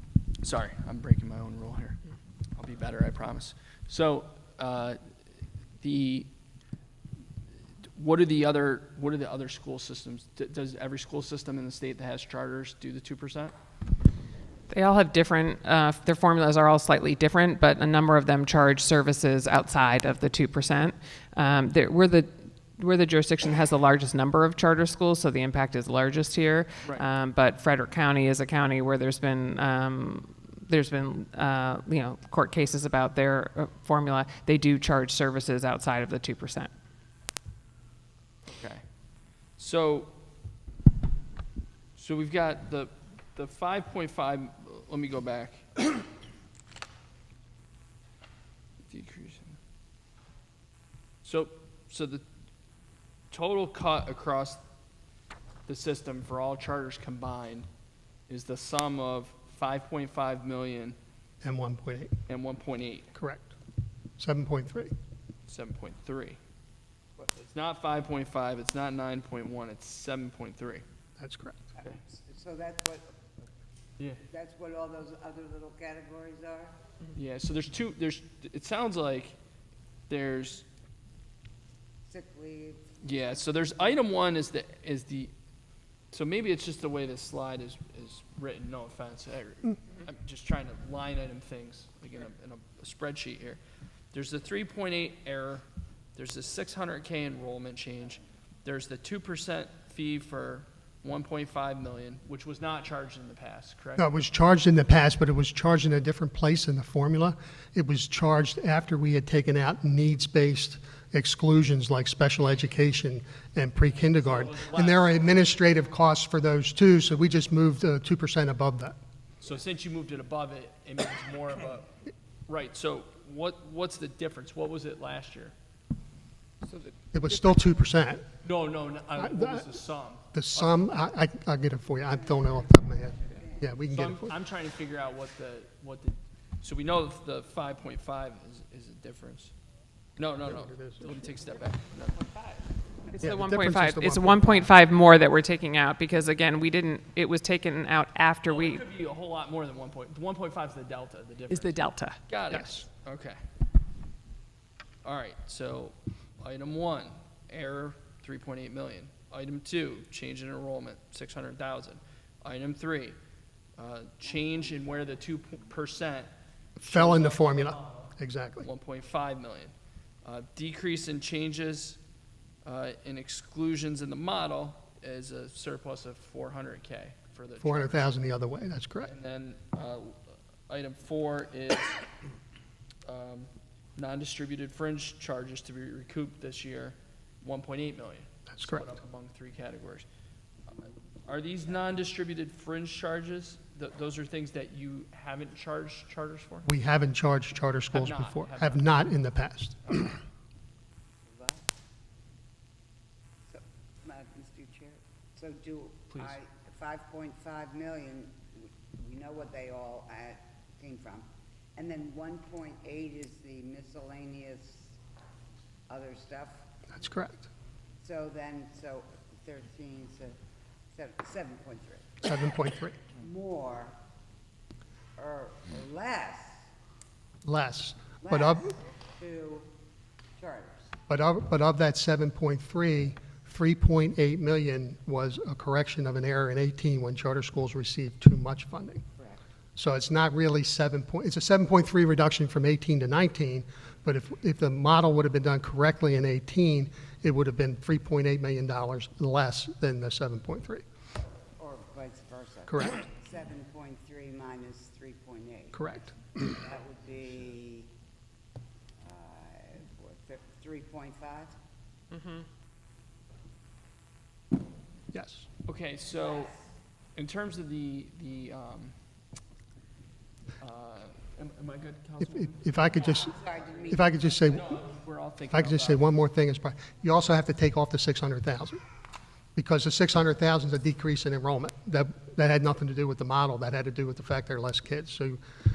sorry, I'm breaking my own rule here. I'll be better, I promise. So, uh, the, what are the other, what are the other school systems? D- Does every school system in the state that has charters do the two percent? They all have different, uh, their formulas are all slightly different, but a number of them charge services outside of the 2%. Um, there- We're the, we're the jurisdiction that has the largest number of charter schools, so the impact is largest here. Right. Um, But Frederick County is a county where there's been, um, there's been, uh, you know, court cases about their uh, formula. They do charge services outside of the 2%. Okay. So, so we've got the, the five point five, let me go back. Decrease. in- So, so the total cut across the system for all charters combined is the sum of five point five million and 1.8, and one point eight, correct. 7.3, seven point three. It's not five point five, it's not nine point one, it's seven point three. that's correct. So that's what, Yeah. that's what all those other little categories are? Yeah, so there's two, there's, it sounds like there's, Sick leave, yeah, so there's item one is the, is the, so maybe it's just the way this slide is, is written, no offense. I- I'm just trying to line item things, like in a, in a spreadsheet here. There's the three point eight error, there's the six hundred K enrollment change, there's the two percent fee for one point five million, which was not charged in the past, correct? No, it was charged in the past, but it was charged in a different place in the formula. It was charged after we had taken out needs-based exclusions like special education and pre-kindergarten. And there are administrative costs for those too, so we just moved uh, 2% above that. So since you moved it above it, it means more of a, right, so what, what's the difference? What was it last year? It was still 2%. No, no, no, I- what was the sum? The sum, I, I- I'll get it for you, I don't know off the top of my head. Yeah, we can So get it I'm, for you. I'm trying to figure out what the, what the, so we know the five point five is, is a difference. No, no, no, let me take a step back. No. It's Yeah, the the difference 1.5, is the it's 1.5. 1.5 more that we're taking out, because again, we didn't, it was taken out after Well, it we, could be a whole lot more than one point, one point five is the delta, the difference. is the delta. Got it. Yes. Okay. All right, so item one, error, three point eight million. Item two, change in enrollment, six hundred thousand. Item three, uh, change in where the two percent, Fell in the formula, exactly. one point five million. Uh, decrease in changes, uh, in exclusions in the model is a surplus of four hundred K for the. 400,000 the other way, that's correct. And then, uh, item four is, um, non-distributed fringe charges to be recouped this year, one point eight million. That's Split correct. up Among three categories. Are these non-distributed fringe charges, th- those are things that you haven't charged charters for? We haven't charged charter schools not, before, have have not in the past. so, Madam Mr. Chair, so do I, five point five million, we- we know what they all uh, came from. And then one point eight is the miscellaneous other stuff, That's correct. so then, so thirteen, so, seven point three. 7.3, more or less less. But less of, to charters. but of, but of that 7.3, 3.8 million was a correction of an error in 18 when charter schools received too much funding. Correct. So it's not really 7 point, it's a 7.3 reduction from 18 to 19, but if, if the model would have been done correctly in 18, it would have been $3.8 million less than the 7.3. Or vice versa. Correct. Seven point three minus three point eight. Correct. That would be, uh, what, three point five? Yes. Okay, so in terms of the, the, um, uh, am am I good, If, if- Councilwoman? if I could just, Sorry, didn't mean, if I could just say, No, we're all thinking If I could just about- say one more thing, is probably, you also have to take off the 600,000, because the 600,000 is a decrease in enrollment. That, that had nothing to do with the model, that had to do with the fact there are less kids. So